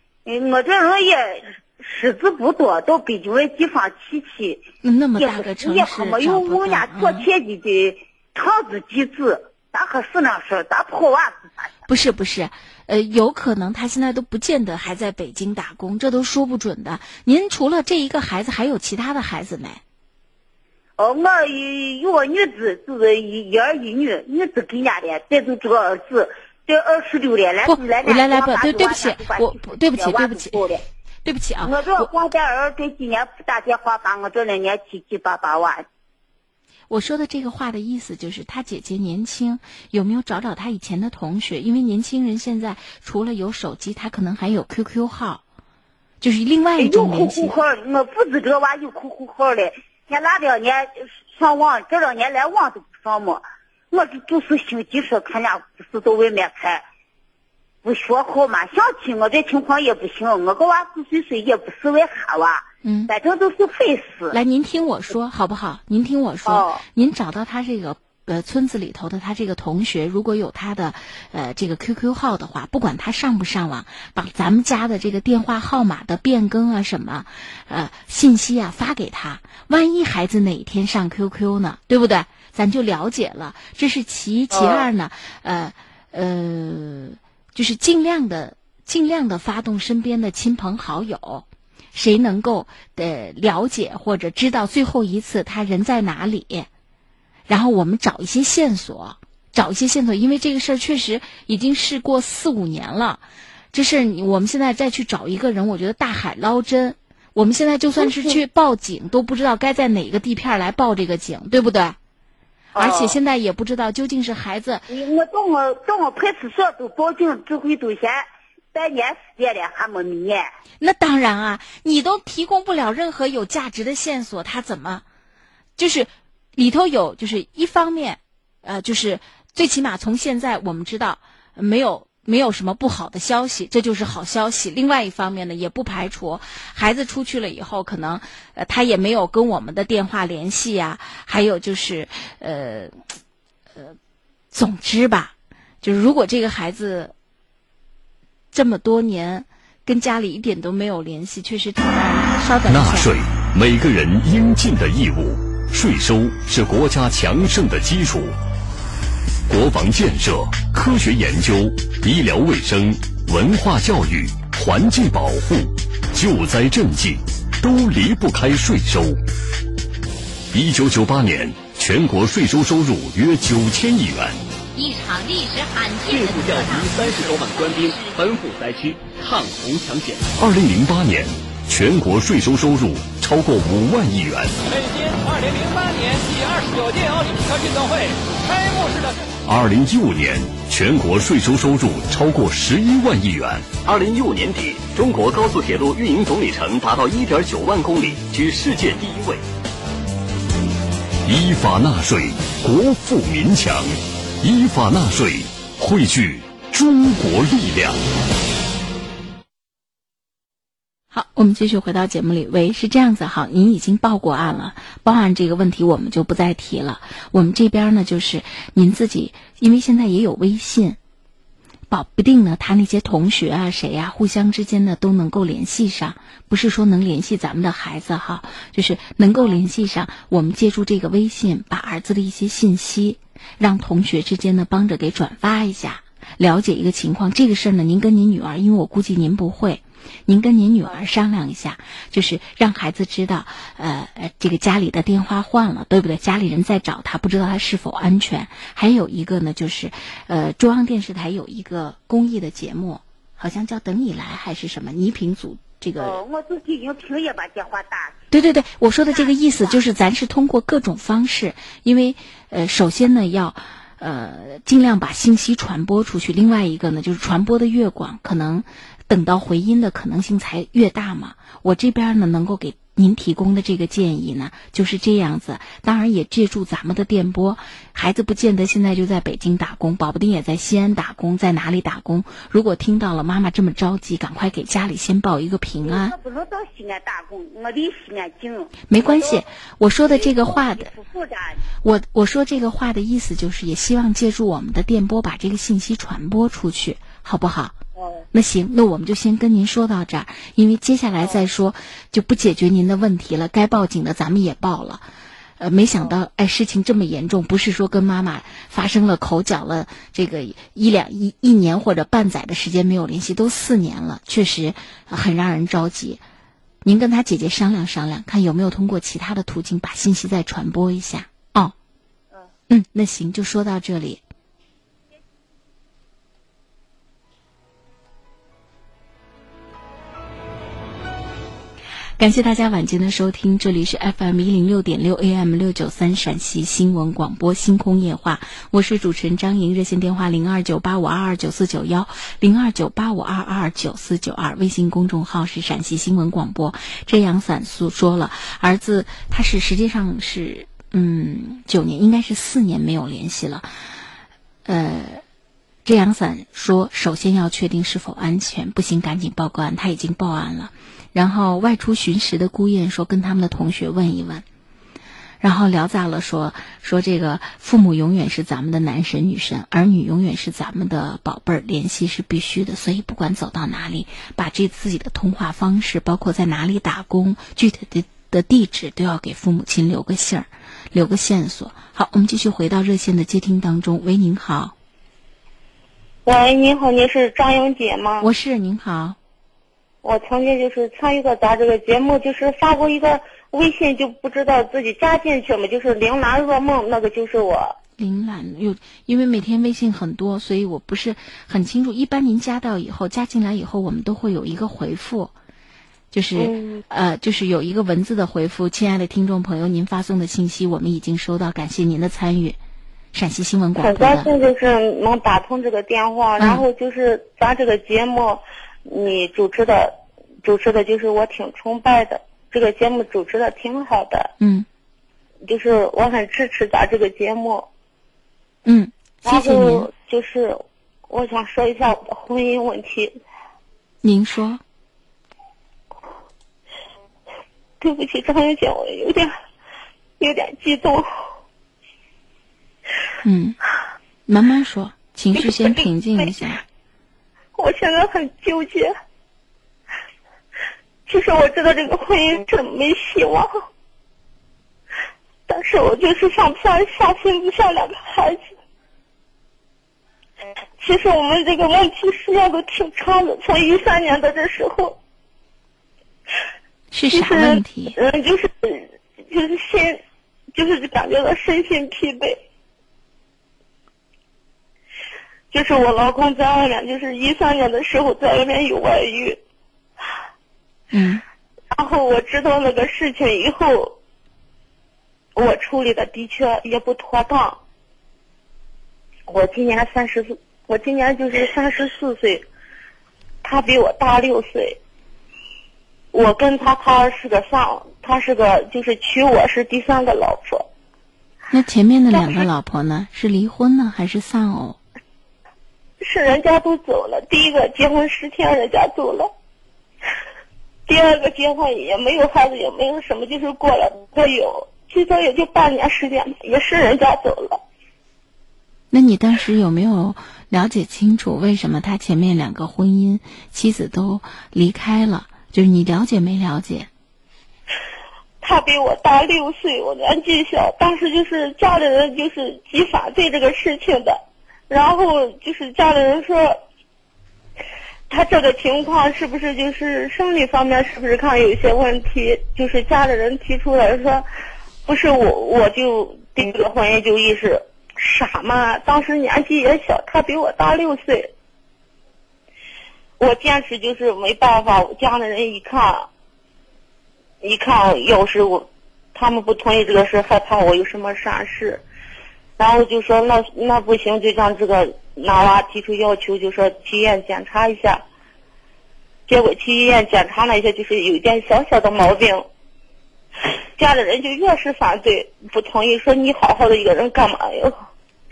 嗯，我这人也。识字不多，到北京的地方去去，那么大个城市，没有我家做切记的厂子地址，大和市那事，大破瓦子不是不是，呃，有可能他现在都不见得还在北京打工，这都说不准的。您除了这一个孩子，还有其他的孩子没？哦，我有个女子，就是一一儿一女，女子跟家的，再就这个儿子，这二十六了，来来来来不，对对不起，我对不起对不起。对不起啊，我这光带儿这几年不打电话，把我这两年七七八八万。我说的这个话的意思就是，他姐姐年轻，有没有找找他以前的同学？因为年轻人现在除了有手机，他可能还有 QQ 号，就是另外一种联系。有户口号，我不知这娃有 QQ 号嘞。前那两年上网，这两年连网都不上嘛。我这就是心急说，看家不是到外面开。不学好嘛，想起我这情况也不行，我个娃四岁岁也不是为哈娃，嗯，反正都是费事。来，您听我说好不好？您听我说，哦、您找到他这个呃村子里头的他这个同学，如果有他的呃这个 QQ 号的话，不管他上不上网，把咱们家的这个电话号码的变更啊什么，呃信息啊发给他，万一孩子哪一天上 QQ 呢，对不对？咱就了解了，这是其一，其二呢，呃呃。就是尽量的、尽量的发动身边的亲朋好友，谁能够呃了解或者知道最后一次他人在哪里，然后我们找一些线索，找一些线索，因为这个事儿确实已经事过四五年了，这事儿我们现在再去找一个人，我觉得大海捞针。我们现在就算是去报警，都不知道该在哪个地片来报这个警，对不对？而且现在也不知道究竟是孩子。我到我到我派出所都报警，指挥都嫌半年时间了，还没明白。那当然啊，你都提供不了任何有价值的线索，他怎么？就是里头有，就是一方面，呃，就是最起码从现在我们知道没有没有什么不好的消息，这就是好消息。另外一方面呢，也不排除孩子出去了以后，可能呃他也没有跟我们的电话联系呀。还有就是呃呃，总之吧，就是如果这个孩子这么多年跟家里一点都没有联系，确实挺让人稍等一下。纳税，每个人应尽的义务。税收是国家强盛的基础。国防建设、科学研究、医疗卫生、文化教育、环境保护、救灾赈济，都离不开税收。一九九八年，全国税收收入约九千亿元。一场历史罕见迅速调集三十多万官兵，奔赴灾区抗洪抢险。二零零八年，全国税收收入超过五万亿元。北京二零零八年第二十九届奥林匹克运动会开幕式的。二零一五年，全国税收收入超过十一万亿元。二零一五年底，中国高速铁路运营总里程达到一点九万公里，居世界第一位。依法纳税，国富民强；依法纳税，汇聚中国力量。好，我们继续回到节目里。喂，是这样子哈，您已经报过案了，报案这个问题我们就不再提了。我们这边呢，就是您自己，因为现在也有微信，保不定呢，他那些同学啊，谁呀、互相之间呢都能够联系上。不是说能联系咱们的孩子哈，就是能够联系上。我们借助这个微信，把儿子的一些信息，让同学之间呢帮着给转发一下，了解一个情况。这个事儿呢，您跟您女儿，因为我估计您不会。您跟您女儿商量一下，就是让孩子知道，呃，这个家里的电话换了，对不对？家里人在找他，不知道他是否安全。还有一个呢，就是，呃，中央电视台有一个公益的节目，好像叫《等你来》还是什么倪萍组这个。哦，我就已经平也把电话打。对对对，我说的这个意思就是，咱是通过各种方式，因为，呃，首先呢要。呃，尽量把信息传播出去。另外一个呢，就是传播的越广，可能等到回音的可能性才越大嘛。我这边呢，能够给您提供的这个建议呢，就是这样子。当然也借助咱们的电波，孩子不见得现在就在北京打工，保不定也在西安打工，在哪里打工。如果听到了妈妈这么着急，赶快给家里先报一个平安。我不能到西安打工，我离西安近。没关系，我说的这个话的，我我说这个话的意思就是，也希望借助我们的电波把这个信息传播出去，好不好？那行，那我们就先跟您说到这儿，因为接下来再说就不解决您的问题了。该报警的咱们也报了，呃，没想到哎，事情这么严重，不是说跟妈妈发生了口角了，这个一两一一年或者半载的时间没有联系，都四年了，确实很让人着急。您跟他姐姐商量商量，看有没有通过其他的途径把信息再传播一下。哦，嗯，那行，就说到这里。感谢大家晚间的收听，这里是 FM 一零六点六 AM 六九三陕西新闻广播星空夜话，我是主持人张莹，热线电话零二九八五二二九四九幺零二九八五二二九四九二，微信公众号是陕西新闻广播。这阳伞诉说了，儿子他是实际上是嗯九年，应该是四年没有联系了，呃。这阳伞说：“首先要确定是否安全，不行赶紧报个案。他已经报案了。然后外出巡视的顾燕说，跟他们的同学问一问。然后聊杂了说说这个父母永远是咱们的男神女神，儿女永远是咱们的宝贝儿，联系是必须的。所以不管走到哪里，把这自己的通话方式，包括在哪里打工，具体的的地址都要给父母亲留个信儿，留个线索。好，我们继续回到热线的接听当中。喂，您好。”喂，您好，您是张英姐吗？我是，您好。我曾经就是参与过咱这个节目，就是发过一个微信，就不知道自己加进去嘛，就是铃兰噩梦，那个就是我。铃兰有，因为每天微信很多，所以我不是很清楚。一般您加到以后，加进来以后，我们都会有一个回复，就是、嗯、呃，就是有一个文字的回复。亲爱的听众朋友，您发送的信息我们已经收到，感谢您的参与。陕西新闻广播很高兴就是能打通这个电话，嗯、然后就是咱这个节目，你主持的，主持的就是我挺崇拜的，这个节目主持的挺好的，嗯，就是我很支持咱这个节目，嗯，谢谢您。就是我想说一下我的婚姻问题，您说。对不起，张小姐，我有点有点激动。嗯，慢慢说，情绪先平静一下。我现在很纠结。其实我知道这个婚姻真没希望，但但是我就是上不下下心不下两个孩子。其实我们这个问题时间都挺长的，从一三年的这时候。是啥问题？嗯，就是就是心，就是感觉到身心疲惫。就是我老公在外面，就是一三年的时候在外面有外遇。嗯。然后我知道那个事情以后，我处理的的确也不妥当。我今年三十四，我今年就是三十四岁，他比我大六岁。我跟他，他是个丧，他是个就是娶我是第三个老婆。那前面的两个老婆呢？是离婚呢，还是丧偶？是人家都走了，第一个结婚十天人家走了，第二个结婚也没有孩子，也没有什么，就是过了个有，最多也就半年时间，也是人家走了。那你当时有没有了解清楚为什么他前面两个婚姻妻子都离开了？就是你了解没了解？他比我大六岁，我年纪小，当时就是家里人就是极反对这个事情的，然后就是家里人说，他这个情况是不是就是生理方面是不是看有一些问题？就是家里人提出来说，不是我我就对这个婚姻就一直傻嘛，当时年纪也小，他比我大六岁。我坚持就是没办法，家里人一看，一看要是我，他们不同意这个事，害怕我有什么闪失，然后就说那那不行，就让这个男娃提出要求，就说去医院检查一下。结果去医院检查了一下，就是有一点小小的毛病，家里人就越是反对，不同意，说你好好的一个人干嘛呀？